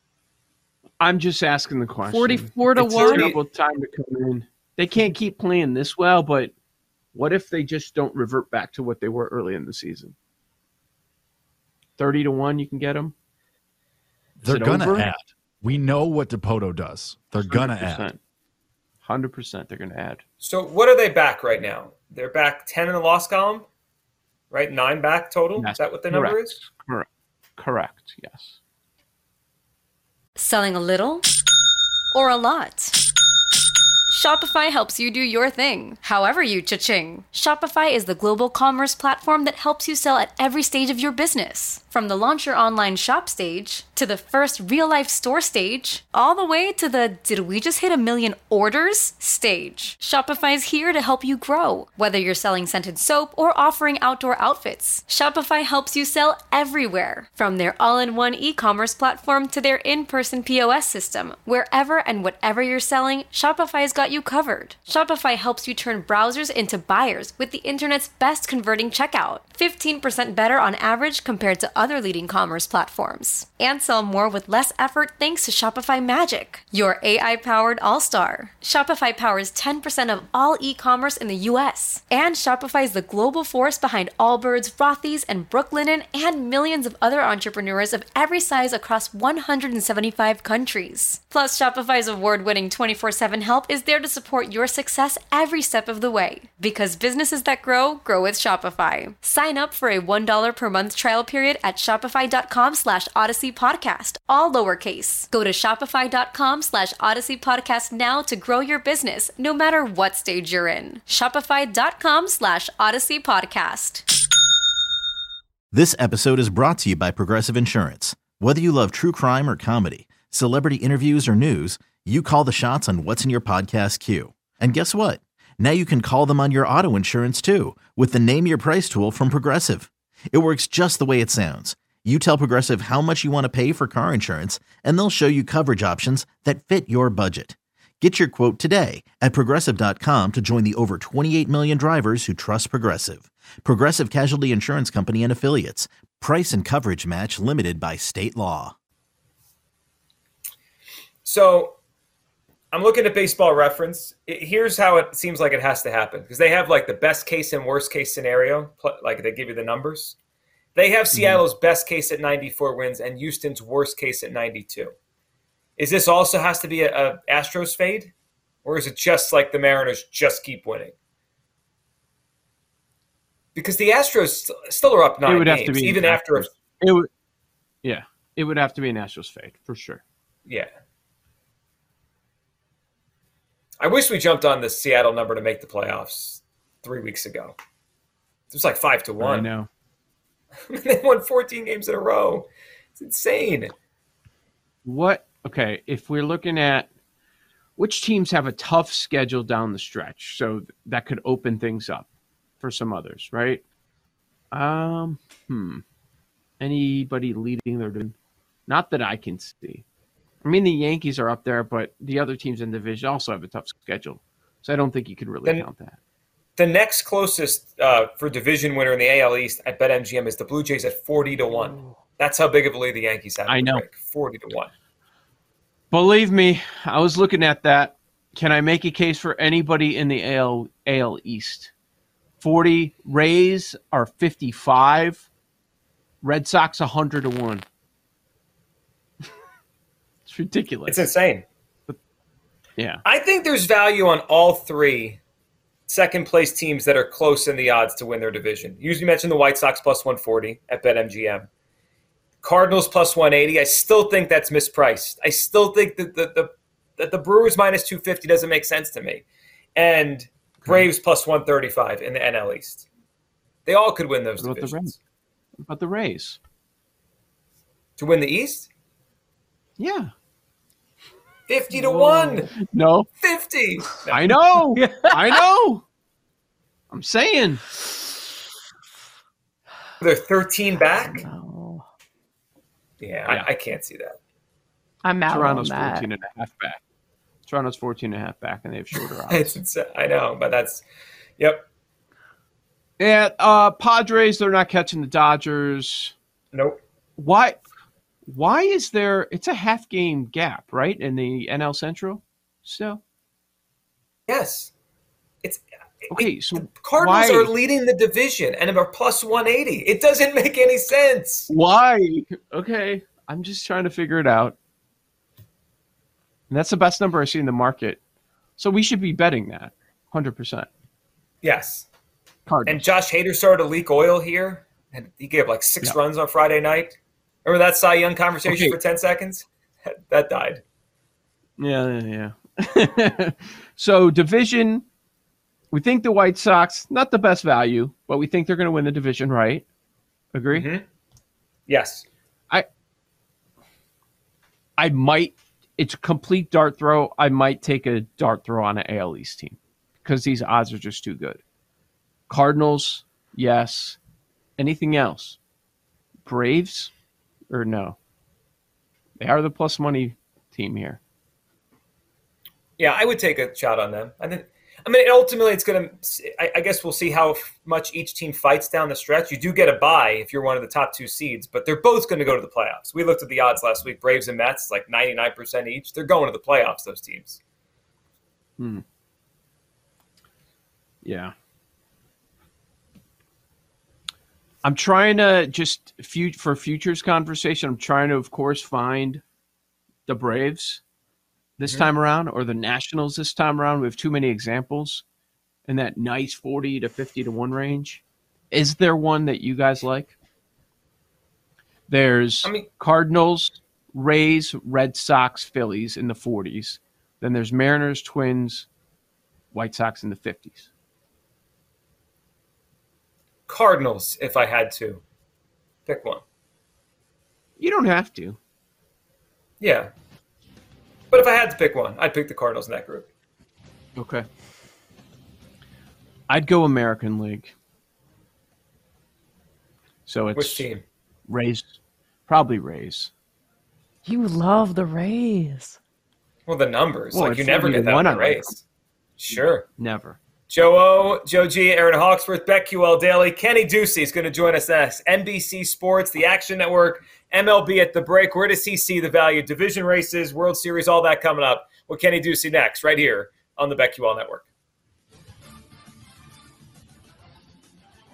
I'm just asking the question. Forty-four to it's one. Terrible time to come in. They can't keep playing this well, but what if they just don't revert back to what they were early in the season? 30 to 1 you can get them? They're going to add. We know what Dipoto does. They're going to add. 100% they're going to add. So what are they back right now? They're back 10 in the loss column, right? 9 back total. That's is that what the correct. number is? Correct. Correct. Yes. Selling a little or a lot? Shopify helps you do your thing, however you cha-ching. Shopify is the global commerce platform that helps you sell at every stage of your business. From the launch your online shop stage, to the first real life store stage, all the way to the did we just hit a million orders stage. Shopify is here to help you grow. Whether you're selling scented soap or offering outdoor outfits, Shopify helps you sell everywhere. From their all in one e commerce platform to their in person POS system, wherever and whatever you're selling, Shopify's got you covered. Shopify helps you turn browsers into buyers with the internet's best converting checkout, 15% better on average compared to other leading commerce platforms. And sell more with less effort thanks to Shopify Magic, your AI powered all star. Shopify powers 10% of all e commerce in the US. And Shopify is the global force behind Allbirds, Rothy's, and Brooklinen, and millions of other entrepreneurs of every size across 175 countries. Plus, Shopify's award winning 24 7 help is there to support your success every step of the way. Because businesses that grow, grow with Shopify. Sign up for a $1 per month trial period at shopify.com slash odyssey podcast, all lowercase. Go to shopify.com slash odyssey podcast now to grow your business, no matter what stage you're in. Shopify.com slash odyssey podcast. This episode is brought to you by Progressive Insurance. Whether you love true crime or comedy, celebrity interviews or news, you call the shots on what's in your podcast queue. And guess what? Now you can call them on your auto insurance too with the Name Your Price tool from Progressive. It works just the way it sounds. You tell Progressive how much you want to pay for car insurance, and they'll show you coverage options that fit your budget. Get your quote today at progressive.com to join the over 28 million drivers who trust Progressive. Progressive Casualty Insurance Company and Affiliates. Price and coverage match limited by state law. So I'm looking at baseball reference. Here's how it seems like it has to happen because they have like the best case and worst case scenario, like they give you the numbers. They have mm-hmm. Seattle's mm-hmm. best case at 94 wins and Houston's worst case at 92. Is this also has to be a, a Astros fade, or is it just like the Mariners just keep winning? Because the Astros still are up nine it would games, have to be even after. A, it would, yeah, it would have to be an Astros fade for sure. Yeah. I wish we jumped on the Seattle number to make the playoffs three weeks ago. It was like five to one. I know. they won 14 games in a row. It's insane. What okay, if we're looking at which teams have a tough schedule down the stretch, so that could open things up for some others, right? Um, hmm. Anybody leading their division? Not that I can see. I mean, the Yankees are up there, but the other teams in the division also have a tough schedule, so I don't think you could really count that. The next closest uh, for division winner in the AL East at BetMGM is the Blue Jays at forty to one. That's how big of a lead the Yankees have. I know, break, forty to one. Believe me, I was looking at that. Can I make a case for anybody in the AL AL East? 40 Rays are 55. Red Sox 100 to 1. It's ridiculous. It's insane. But, yeah. I think there's value on all three second place teams that are close in the odds to win their division. You usually mentioned the White Sox plus 140 at BetMGM. Cardinals plus 180. I still think that's mispriced. I still think that the, the, that the Brewers minus 250 doesn't make sense to me. And Braves plus 135 in the NL East. They all could win those what divisions. What about the Rays? To win the East? Yeah. 50 to Whoa. 1. No. 50. No. I know. I know. I'm saying. They're 13 back? No. Yeah, yeah. I, I, can't see that. I'm out Toronto's on that. 14 and a half back. Toronto's 14 and a half back, and they have shorter odds. I know, but that's, yep. Yeah, uh, Padres, they're not catching the Dodgers. Nope. Why? Why is there? It's a half game gap, right, in the NL Central. Still. Yes, it's okay. So Cardinals why? are leading the division and are plus one eighty. It doesn't make any sense. Why? Okay, I'm just trying to figure it out. And that's the best number I see in the market. So we should be betting that 100%. Yes. Cardinals. And Josh Hader started to leak oil here, and he gave like six yeah. runs on Friday night. Remember that Cy Young conversation okay. for 10 seconds? that died. Yeah, yeah. yeah. so division, we think the White Sox, not the best value, but we think they're going to win the division, right? Agree? Mm-hmm. Yes. I I might it's a complete dart throw. I might take a dart throw on an AL East team because these odds are just too good. Cardinals, yes. Anything else? Braves or no? They are the plus money team here. Yeah, I would take a shot on them. I think I mean, ultimately, it's going to. I, I guess we'll see how much each team fights down the stretch. You do get a bye if you're one of the top two seeds, but they're both going to go to the playoffs. We looked at the odds last week: Braves and Mets, like 99% each. They're going to the playoffs. Those teams. Hmm. Yeah. I'm trying to just for futures conversation. I'm trying to, of course, find the Braves this mm-hmm. time around or the Nationals this time around. We have too many examples in that nice 40 to 50 to 1 range. Is there one that you guys like? There's I mean, Cardinals, Rays, Red Sox, Phillies in the 40s. Then there's Mariners, Twins, White Sox in the 50s. Cardinals, if I had to pick one. You don't have to. Yeah, But if I had to pick one, I'd pick the Cardinals in that group. Okay. I'd go American League. So it's which team? Rays, probably Rays. You love the Rays. Well, the numbers, well, like you never get that one on Rays. Sure, never. Joe O, Joe G, Aaron Hawksworth, BetQL Daily. Kenny Ducey is going to join us next. NBC Sports, the Action Network, MLB at the break. Where does he see the value? Division races, World Series, all that coming up. With Kenny Ducey next, right here on the BetQL Network.